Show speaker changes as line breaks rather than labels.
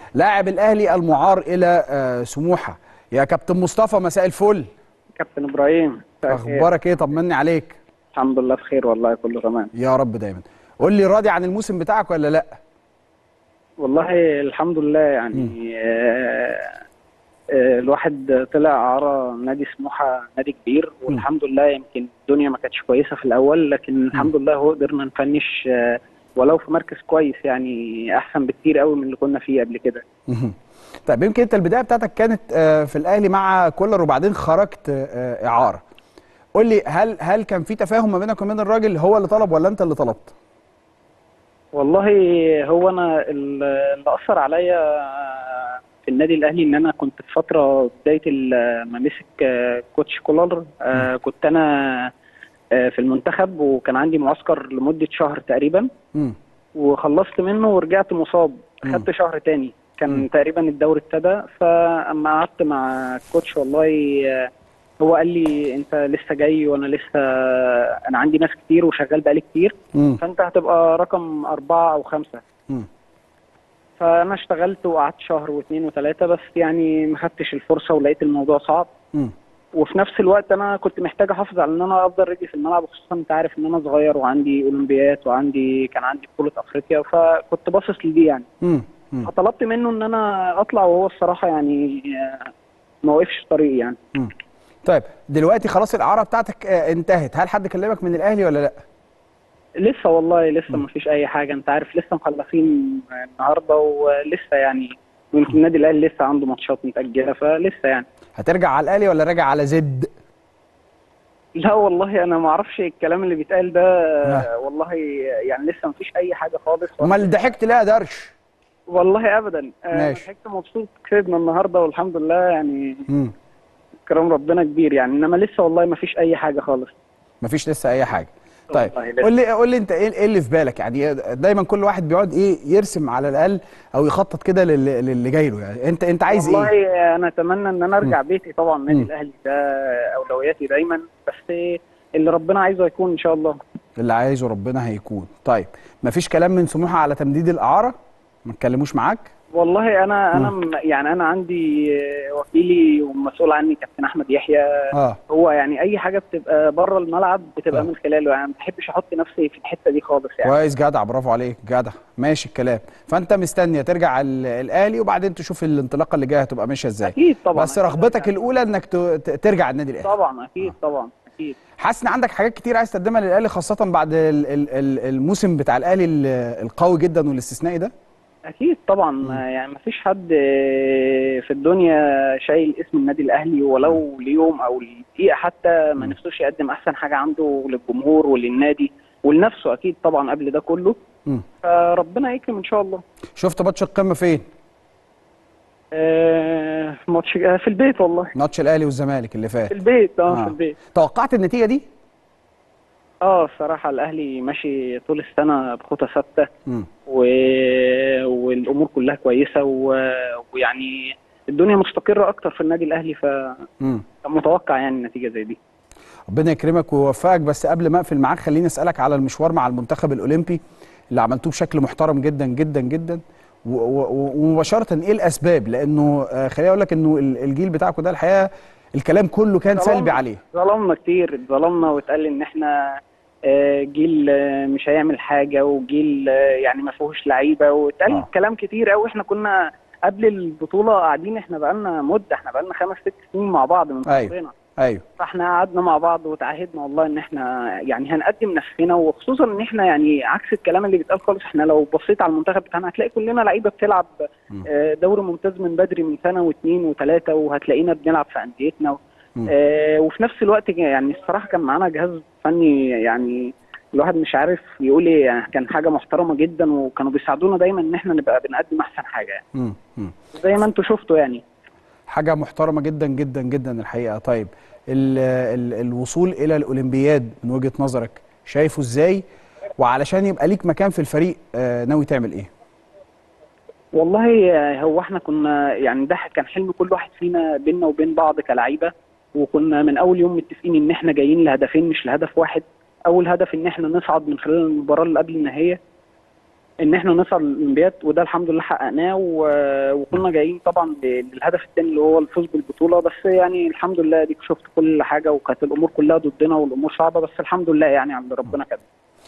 لاعب الأهلي المعار إلى آه، سموحة. يا كابتن مصطفى مساء الفل.
كابتن إبراهيم.
أخبارك إيه؟ طمني عليك.
الحمد لله بخير والله كله تمام.
يا رب دايما. قول لي راضي عن الموسم بتاعك ولا لأ؟
والله الحمد لله يعني آه الواحد طلع اعاره نادي سموحة نادي كبير والحمد لله يمكن الدنيا ما كانتش كويسة في الأول لكن الحمد لله هو قدرنا نفنش آه ولو في مركز كويس يعني أحسن بكتير قوي من اللي كنا فيه قبل كده.
طيب يمكن أنت البداية بتاعتك كانت آه، في الأهلي مع كولر وبعدين خرجت آه، إعارة. قول لي هل هل كان في تفاهم ما بينك وبين الراجل هو اللي طلب ولا أنت اللي طلبت؟
والله هو أنا اللي أثر عليا في النادي الأهلي إن أنا كنت في فترة بداية ما مسك آه، كوتش كولر آه، كنت أنا آه، في المنتخب وكان عندي معسكر لمدة شهر تقريبا
مم.
وخلصت منه ورجعت مصاب. خدت شهر تاني كان
مم.
تقريبا الدوري ابتدى فأما قعدت مع الكوتش والله آه، هو قال لي أنت لسه جاي وأنا لسه أنا عندي ناس كتير وشغال بقالي كتير
مم.
فأنت هتبقى رقم أربعة أو خمسة
مم.
فأنا اشتغلت وقعدت شهر واثنين وثلاثة بس يعني ما خدتش الفرصة ولقيت الموضوع صعب
مم.
وفي نفس الوقت أنا كنت محتاج أحافظ على إن أنا أفضل رجلي في الملعب خصوصا أنت عارف إن أنا صغير وعندي أولمبيات وعندي كان عندي بطولة أفريقيا فكنت باصص لدي يعني
مم. مم.
فطلبت منه إن أنا أطلع وهو الصراحة يعني ما وقفش طريقي يعني
مم. طيب دلوقتي خلاص الأعارة بتاعتك آه، انتهت هل حد كلمك من الأهلي ولا لأ
لسه والله لسه ما فيش أي حاجة أنت عارف لسه مخلصين النهاردة ولسه يعني النادي الأهلي لسه عنده ماتشات متأجلة فلسه يعني
هترجع على الاهلي ولا راجع على زد؟
لا والله أنا ما أعرفش الكلام اللي بيتقال ده.
لا.
والله يعني لسه ما فيش أي حاجة خالص.
أمال ضحكت ليه يا درش.
والله ابدا. آه،
ماشي.
ضحكت مبسوط كسبنا النهارده والحمد لله يعني. كرم ربنا كبير يعني. إنما لسه والله ما فيش أي حاجة خالص.
مفيش لسه أي حاجة. طيب
والله.
قول لي قول لي انت إيه إيه اللي في بالك؟ يعني دايما كل واحد بيقعد إيه يرسم على الأقل أو يخطط كده للي, للي جاي له يعني. انت انت عايز
والله
إيه
أنا أتمنى إن أنا أرجع بيتي طبعا النادي. الأهلي ده أولوياتي دايما. بس اللي ربنا عايزه يكون إن شاء الله.
اللي عايزه ربنا هيكون. طيب مفيش كلام من سموحة على تمديد الإعارة؟ ما اتكلموش معاك؟
والله أنا أنا م- يعني أنا عندي آه، وكيلي ومسؤول عني كابتن أحمد يحيى.
آه.
هو يعني أي حاجة بتبقى بره الملعب بتبقى
آه.
من خلاله يعني ما بحبش أحط نفسي في الحتة دي خالص يعني.
كويس جدع برافو عليك جدع. ماشي الكلام. فأنت مستني ترجع ال- الأهلي وبعدين تشوف الانطلاقة اللي جاية هتبقى ماشية إزاي.
أكيد طبعا
بس رغبتك
أرجع.
الأولى إنك ترجع النادي الأهلي.
طبعا أكيد طبعا أكيد.
حاسس إن عندك حاجات كتير عايز تقدمها للأهلي خاصة بعد ال- ال- ال- الموسم بتاع الأهلي ال- القوي جدا والاستثنائي ده؟
أكيد طبعا. يعني ما فيش حد آه، في الدنيا شايل اسم النادي الأهلي ولو ليوم أو لدقيقة حتى ما نفسوش يقدم أحسن حاجة عنده للجمهور وللنادي ولنفسه أكيد طبعا قبل ده كله. فربنا يكرم إن شاء الله.
شفت ماتش القمة فين؟
آه، ماتش آه، في البيت والله.
ماتش الأهلي والزمالك اللي فات.
في البيت آه
آه.
في البيت.
توقعت النتيجة دي؟
آه الصراحة الأهلي ماشي طول السنة بخطى ثابتة.
مم.
و... والأمور كلها كويسة و... ويعني الدنيا مستقرة أكتر في النادي الأهلي فكان
مم.
متوقع يعني نتيجة زي دي.
ربنا يكرمك ويوفقك. بس قبل ما أقفل معاك خليني أسألك على المشوار مع المنتخب الأولمبي اللي عملتوه بشكل محترم جدا جدا جدا. ومباشرة إيه الأسباب؟ لأنه آه، خليني أقول لك إنه ال- الجيل بتاعكم ده الحقيقة الكلام كله كان سلبي عليه.
ظلمنا كتير اتظلمنا واتقال إن إحنا آه، جيل آه، مش هيعمل حاجة وجيل آه، يعني ما فيهوش لعيبة واتقال
آه.
كلام كتير أوي إحنا كنا قبل البطولة قاعدين إحنا بقالنا مدة إحنا بقالنا خمس ست سنين مع بعض من
أيوة. أيوه
فإحنا قعدنا مع بعض وتعهدنا والله إن إحنا يعني هنقدم نفسنا وخصوصا إن إحنا يعني عكس الكلام اللي بيتقال خالص إحنا لو بصيت على المنتخب بتاعنا هتلاقي كلنا لعيبة بتلعب. آه، دوري ممتاز من بدري من سنة واثنين وثلاثه وهتلاقينا بنلعب في
أنديتنا.
آه، وفي نفس الوقت يعني الصراحة كان معانا جهاز فني يعني الواحد مش عارف يقول إيه يعني كان حاجة محترمة جدا وكانوا بيساعدونا دايما إن إحنا نبقى بنقدم أحسن حاجة يعني.
مم. مم.
زي ما أنتم شفتوا يعني.
حاجة محترمة جدا جدا جدا الحقيقة. طيب ال ال الوصول إلى الأولمبياد من وجهة نظرك شايفه إزاي؟ وعلشان يبقى ليك مكان في الفريق آه، ناوي تعمل إيه؟
والله آه، هو إحنا كنا يعني ده كان حلم كل واحد فينا بيننا وبين بعض كلعيبه وكنا من أول يوم متفقين إن إحنا جايين لهدفين مش لهدف واحد. أول هدف إن إحنا نصعد من خلال المباراة اللي قبل النهائية. إن إحنا نصعد للأولمبياد وده الحمد لله حققناه وكنا جايين طبعا للهدف الثاني اللي هو الفوز بالبطولة. بس يعني الحمد لله ديك شفت كل حاجة وكانت الأمور كلها ضدنا والأمور صعبة بس الحمد لله يعني عند ربنا كده.